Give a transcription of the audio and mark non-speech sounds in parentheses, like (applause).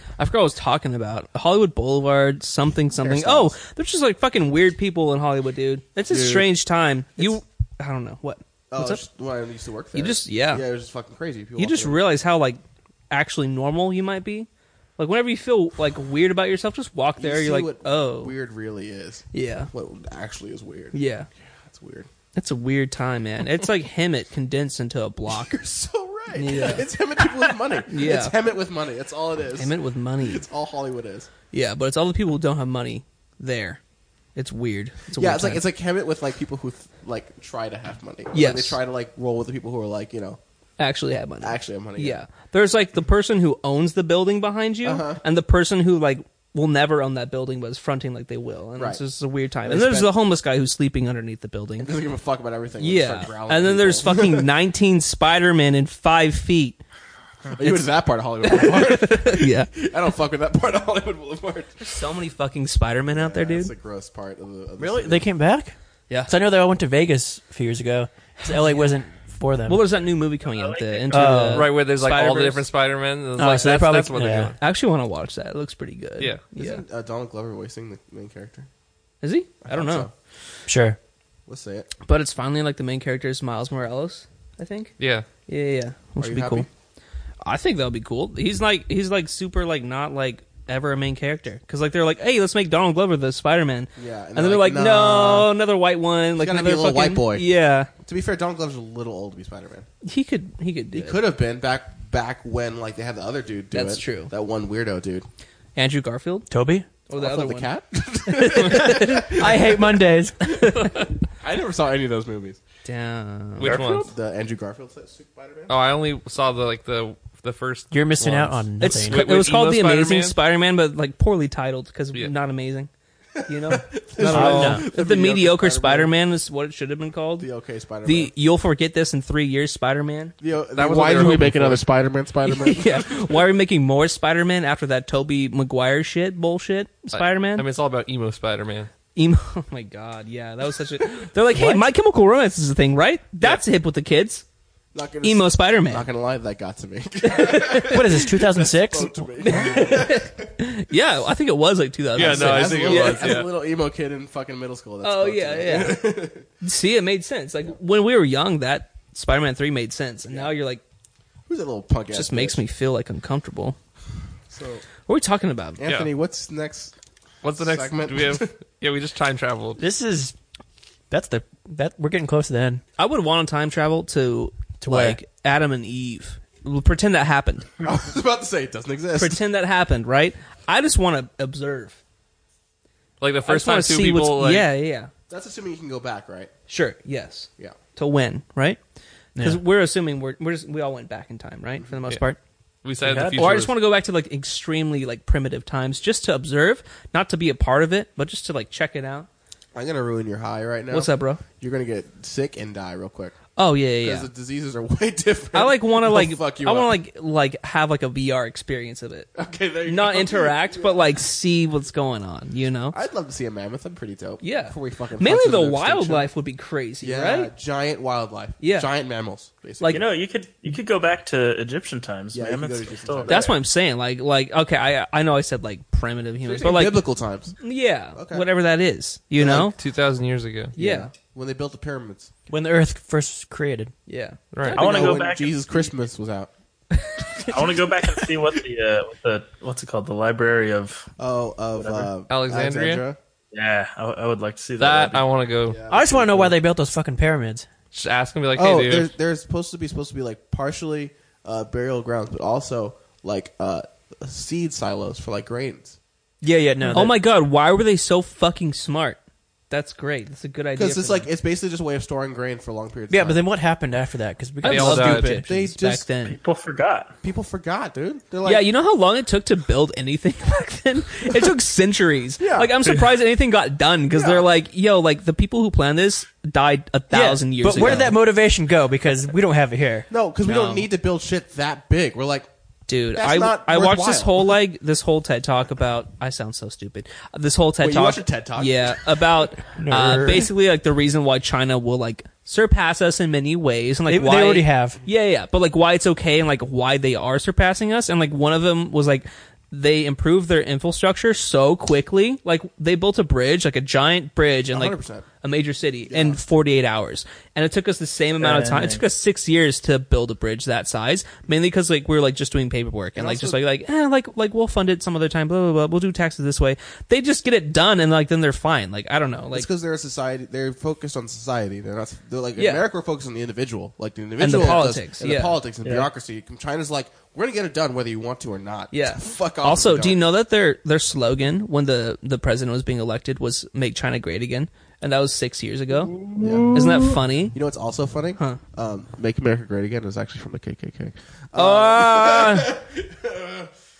I forgot what I was talking about. Hollywood Boulevard, something, something. Oh, there's just like fucking weird people in Hollywood, dude. It's a Dude. strange time. You, I don't know what. Oh, What's up? it's just why I used to work there. You just- yeah. Yeah, it was just fucking crazy. People you just walking realize how like actually normal you might be. Like whenever you feel like weird about yourself, just walk around. You there. see You are like, what oh, weird really is. yeah, What actually is weird. yeah. That's weird. (laughs) It's a weird time, man. It's like Hemet condensed into a block. You're so right. Yeah. It's Hemet people with money. (laughs) Yeah. It's Hemet with money. That's all it is. Hemet with money. It's all Hollywood is. Yeah, but it's all the people who don't have money there. It's weird. It's a yeah, weird it's like time. it's like Hemet with like people who th- like try to have money. Like, Yes. they try to like roll with the people who are like you know actually have money. actually have money. yeah. There's like the person who owns the building behind you, Uh-huh. and the person who like will never own that building, but is fronting like they will, and Right. it's just a weird time. And And they there's spend- the homeless guy who's sleeping underneath the building. doesn't give a fuck about everything. They just Yeah, start growling and at then there's people. fucking 19 Spider-Man in (laughs) five feet. Are you into that part of Hollywood (laughs) Boulevard? Yeah, I don't fuck with that part of Hollywood Boulevard. so many fucking Spider-Man out there, That's dude. the gross part of the. Of the Really? city. They came back? yeah. So I know they all went to Vegas a few years ago. 'cause LA wasn't for them. Well, there's that new movie coming out, the Into Oh. the Uh, right where there's like all the Spider-Verse. different Spider-Men. and it's Oh, like, so they that's, probably- that's what yeah. they're doing. I actually want to watch that. It looks pretty good. Yeah. yeah. Isn't uh, Donald Glover voicing the main character? Is he? I don't thought know, sure. Let's say it. but it's finally like the main character is Miles Morales. I think. Yeah. Yeah, yeah, yeah. which Are would you be happy? cool. I think that'll be cool. He's like he's like super like not like ever a main character because like they're like hey let's make Donald Glover the Spider Man Yeah, and, then they're like, no nah. another white one like gotta be another a little white fucking- boy. yeah To be fair, Donald Glover's a little old to be Spider Man. he could he could do He it. could have been back back when like they had the other dude do That's it. true. Oh, That one weirdo dude. Andrew Garfield Toby? or Also the cat. (laughs) I hate Mondays. I never saw any of those movies. Damn. Which ones? The Andrew Garfield Spider Man. Oh, I only saw the like the the first. You're missing out ones. on It's, nothing. Wait, it wait, was Emo called The Amazing Spider-Man? Spider-Man, but like poorly titled because Yeah. not amazing. You know, (laughs) not at not- all. no. If The the mediocre mediocre Spider-Man. is what it should have been called. The okay Spider Man. The you'll forget this in three years, (laughs) Spider-Man. That was what why they did were we hoping make for. uh, another Spider Man? Spider Man. yeah, why are we making more Spider-Man after that Toby Maguire shit bullshit? Spider-Man, I mean, it's all about emo Spider-Man. emo. (laughs) Oh my god, yeah, that was such a. (laughs) They're like, hey, My Chemical Romance is a thing, right? That's hip with the kids. (laughs) Not gonna Emo Spider-Man. Not gonna lie, that got to me. what is this, 2006? to me. yeah, I think it was like 2000. Yeah, no, I As a think it little- was. As Yeah. a little emo kid in fucking middle school. That's Oh yeah, yeah. See, it made sense. Like when we were young, that Spider-Man Three made sense, and now you're like, (laughs) Who's that little punk it ass? just makes bitch? me feel like uncomfortable. So, What are we talking about? Anthony, what's next? (laughs) What's the next? Segment. Do we have? (laughs) Yeah, we just time traveled. This is. That's the. that We're getting close to the end. I would want to time travel to to where? like Adam and Eve. Well, Pretend that happened. I was about to say it doesn't exist. Pretend that happened. Right? I just want to observe. Like the I just first time wanna two see what's- people. Like, yeah, yeah, yeah. That's assuming you can go back, right? Sure. Yes. Yeah. To win, right? Because Yeah. we're assuming we're, we're just, we all went back in time, right? For the most part. We said Yeah. the future. or I just was- want to go back to like extremely like primitive times, just to observe, not to be a part of it, but just to like check it out. I'm gonna ruin your high right now. What's up, bro? you're gonna get sick and die real quick Oh yeah, yeah. because yeah. the diseases are (laughs) way different. I like want to They'll like fuck you I want to up. like like have like a VR experience of it. okay, there you Not go. interact, but like see what's going on. You know? I'd love to see a mammoth. I'm pretty dope. Yeah. Before we fucking mainly punch the them to extinction. wildlife would be crazy, Yeah, right? giant wildlife. Yeah. giant mammals. Basically. Like You know, you could you could go back to Egyptian times. Yeah, you can go to Mammoths were Egyptian still times. that's what I'm saying. Like like okay, I I know I said like primitive humans, but like biblical times. yeah, Okay. whatever that is, you know? two thousand years ago. yeah. When they built the pyramids. when the Earth first created. Yeah. Right. I want to You know, go when back. Jesus Christmas was out. I want to go back and see what the uh, what the what's it called? The Library of Oh, of uh, Whatever. Alexandria? yeah. I, I would like to see that. That I want to go Yeah. I just want to know why they built those fucking pyramids. just ask and be like, hey, Oh, dude. there's, there's supposed to be supposed to be like partially uh, burial grounds, but also like uh, seed silos for like grains. Yeah, yeah, no. Oh my god, why were they so fucking smart? That's great. That's a good idea. Because for it's like them. it's basically just a way of storing grain for a long period. Of Yeah, time. but then what happened after that? Because we I got love all the died. Egyptians They back just- then. People forgot. people forgot, dude. They're like, yeah, you know how long it took to build anything (laughs) back then? It took centuries. Yeah. Like, I'm surprised anything got done because they're like, yo, like, the people who planned this died a thousand years But ago. where did that motivation go? Because we don't have it here. no, because we No. don't need to build shit that big. We're like, Dude, That's I, not I watched this worthwhile. whole, like, this whole TED talk about. I sound so stupid. This whole TED Wait, you talk. watched a TED Talk? Yeah, about uh, Nerd. basically, like, the reason why China will, like, surpass us in many ways and like They- they why already have. Yeah, yeah. But like why it's okay and like why they are surpassing us. And like one of them was like they improved their infrastructure so quickly. Like they built a bridge, like a giant bridge in like 100%. a major city in 48 hours. And it took us the same amount of time. It took us six years to build a bridge that size, mainly because like we were like just doing paperwork and, like just like, like, eh, like, like we'll fund it some other time, blah, blah, blah. We'll do taxes this way. They just get it done and like then they're fine. Like, I don't know. Like, it's because they're a society. They're focused on society. They're not. They're like in Yeah. America. We're focused on the individual, like the individual does- politics, and yeah. the politics and bureaucracy. China's like, we're gonna get it done whether you want to or not. Yeah. (laughs) fuck off. Also, if do you don't. know that their their slogan when the the president was being elected was "Make China Great Again," and that was six years ago. Yeah. Isn't that funny? You know what's also funny? Um, Make America Great Again is actually from the KKK.